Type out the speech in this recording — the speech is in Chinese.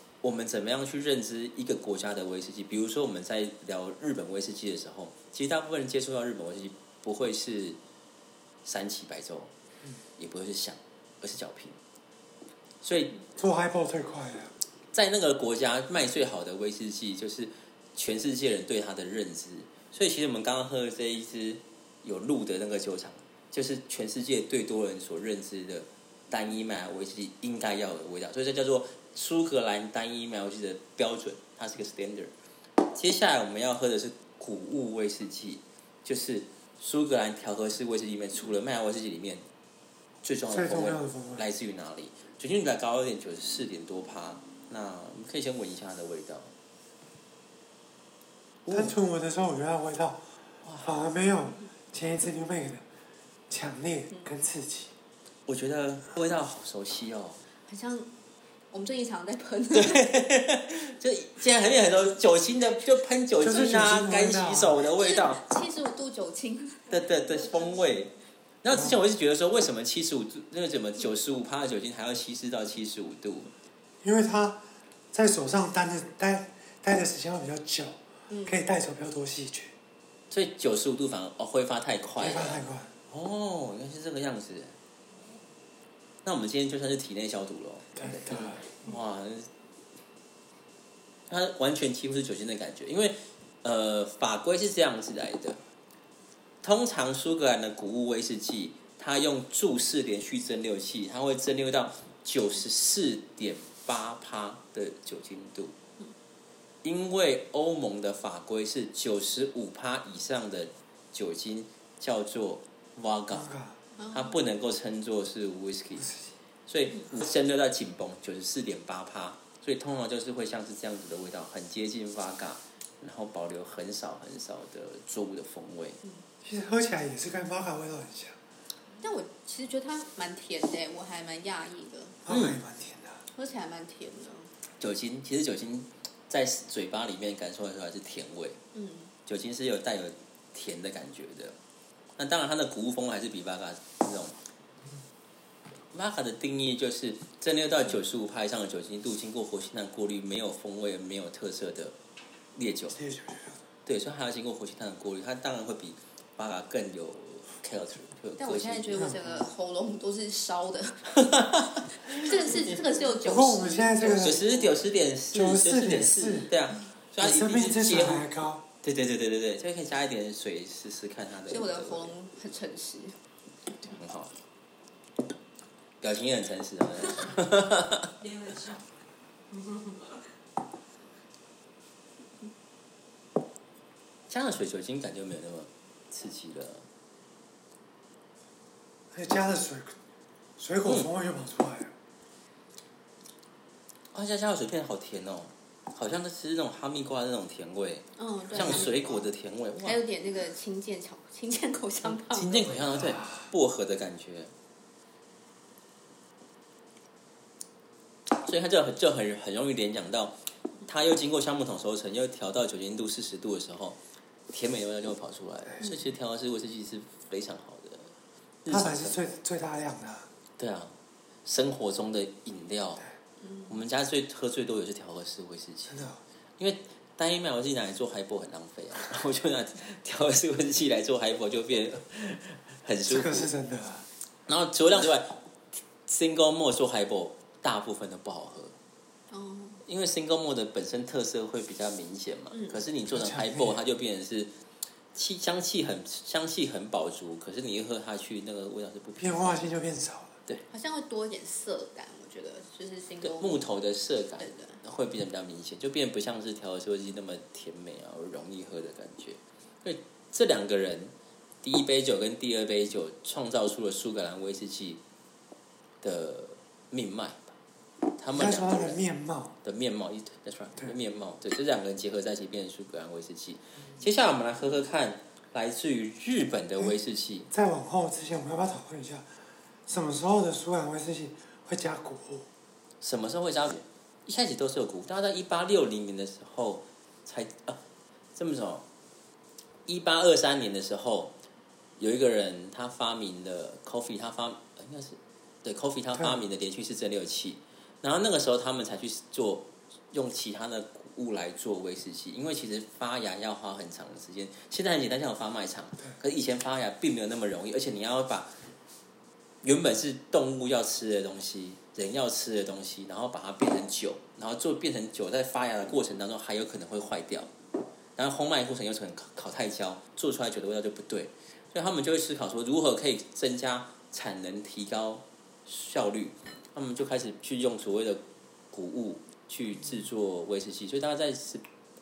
我们怎么样去认知一个国家的威士忌？比如说我们在聊日本威士忌的时候，其实大部分人接触到日本威士忌不会是三七白粥，也不会是响，而是角瓶。所以做 highball 最快了，在那个国家卖最好的威士忌，就是全世界人对它的认知。所以其实我们刚刚喝的这一支有鹿的那个酒厂，就是全世界最多人所认知的单一麦芽威士忌应该要有的味道，所以这叫做苏格兰单一麦芽威士忌的标准，它是个 standard。接下来我们要喝的是谷物威士忌，就是苏格兰调和式威士忌里面，除了麦芽威士忌里面最重要的最风重味哦要的风味。来自于哪里？酒精度比较高一点，九十四点多趴。那我们可以先闻一下它的味道。哦单纯闻的时候，我觉得它的味道反而没有前一次 New Make 的强烈跟刺激。我觉得味道好熟悉哦，很像我们最近常在喷，就现在很很多酒精的，就喷酒就精是酒精啊的，干味道洗手的味道。 七十五度酒精，的的的风味。然后之前我是觉得说，为什么七十五那个什么九十五帕的酒精还要稀释到七十五度？因为它在手上待的待待的时间会比较久，嗯可以带走比较多细菌，所以九十五度反而哦挥发太快没办法太了。快。哦，原来是这个样子。那我们今天就算是体内消毒了。对对，哇，它完全几乎是酒精的感觉，因为呃法规是这样子来的。通常苏格兰的谷物威士忌，它用注释连续蒸馏器，它会蒸馏到九十四点八趴的酒精度。因为欧盟的法规是九十五趴以上的酒精叫做 vodka，那个它啊不能够称作是 whisky，所以蒸馏到紧绷九十四点八帕，所以通常就是会像是这样子的味道，很接近 v 嘎，然后保留很少很少的作物的风味。其实喝起来也是跟玛卡味道很像，但我其实觉得它蛮甜的，我还蛮讶异的，玛卡也蛮甜的。喝起来蛮甜的，酒精其实酒精在嘴巴里面感受得出来是甜味，嗯，酒精是有带有甜的感觉的。那当然，它的谷物风味还是比 v 嘎那种。v 嘎的定义就是蒸馏到九十五帕以上的酒精度，经过活性炭过滤，没有风味、没有特色的烈酒。烈酒也对，所以它要经过活性炭的过滤，它当然会比巴嘎更有 character，就有但我个现在性觉得我整个喉咙都是烧 的，这个是这个是有酒不过我们现在这九个十九十点四，四四， 94.4对啊，所以它比生一命定之是水几乎还，高。对对对对对对，所以可以加一点水试试看它的，所以我的喉咙很诚实。很好，表情也很诚实啊。也很像。加上水酒精感觉没有那么刺激了，而且加了水水果风味就跑出来了。啊，加加上水片好甜哦，好像在吃那种哈密瓜的那种甜味，嗯，对，像水果的甜味，哇还，有点那个清健巧清健口香糖，清健口香糖对薄荷的感觉，所以它就很就很很容易联想到，它又经过橡木桶熟成，又调到酒精度四十度的时候，甜美的味道就会跑出来。所以其实调和式威士忌是非常好的，日它常才是最最大量的啊，对啊，生活中的饮料。我们家最喝最多也是调和式威士忌真，的。因为单一麦威士忌拿来做 highball 很浪费啊，我就拿调和式威士忌来做 highball 就变得很舒这服个。是真的啊，然后除了量之外，single malt 做 highball 大部分都不好喝，哦，因为 single malt 的本身特色会比较明显嘛。嗯可是你做成而且还 highball，可以它就变成是气香气很香气很饱足，可是你一喝下去，那个味道是不平变衡化性就变少了。好像会多一点涩感，我觉得就是新对工木头的涩感对的，会变得比较明显，就变得不像是调和威士忌那么甜美啊，容易喝的感觉。所以这两个人，第一杯酒跟第二杯酒，创造出了苏格兰威士忌的命脉吧。他应们该说两它个的人面貌，的面貌，一 that's right，对的面貌，对，这两个人结合在一起变成苏格兰威士忌。接下来我们来喝喝看，来自于日本的威士忌。再往后之前，我们要不要讨论一下，什么时候的苏格兰威士忌会加谷物？什么时候会加入？一开始都是有谷物，大概在一八六零年的时候才啊，这么说，一八二三年的时候，有一个人他发明了 coffee，他发呃应该是对 coffee，他发明的连续式蒸馏器，然后那个时候他们才去做用其他的谷物来做威士忌，因为其实发芽要花很长的时间，现在很简单，像有发卖场，可是以前发芽并没有那么容易，而且你要把原本是动物要吃的东西，人要吃的东西，然后把它变成酒，然后做变成酒，在发芽的过程当中还有可能会坏掉，然后烘麦的过程又成烤烤太焦，做出来酒的味道就不对，所以他们就会思考说如何可以增加产能，提高效率，他们就开始去用所谓的谷物去制作威士忌，所以大概在十，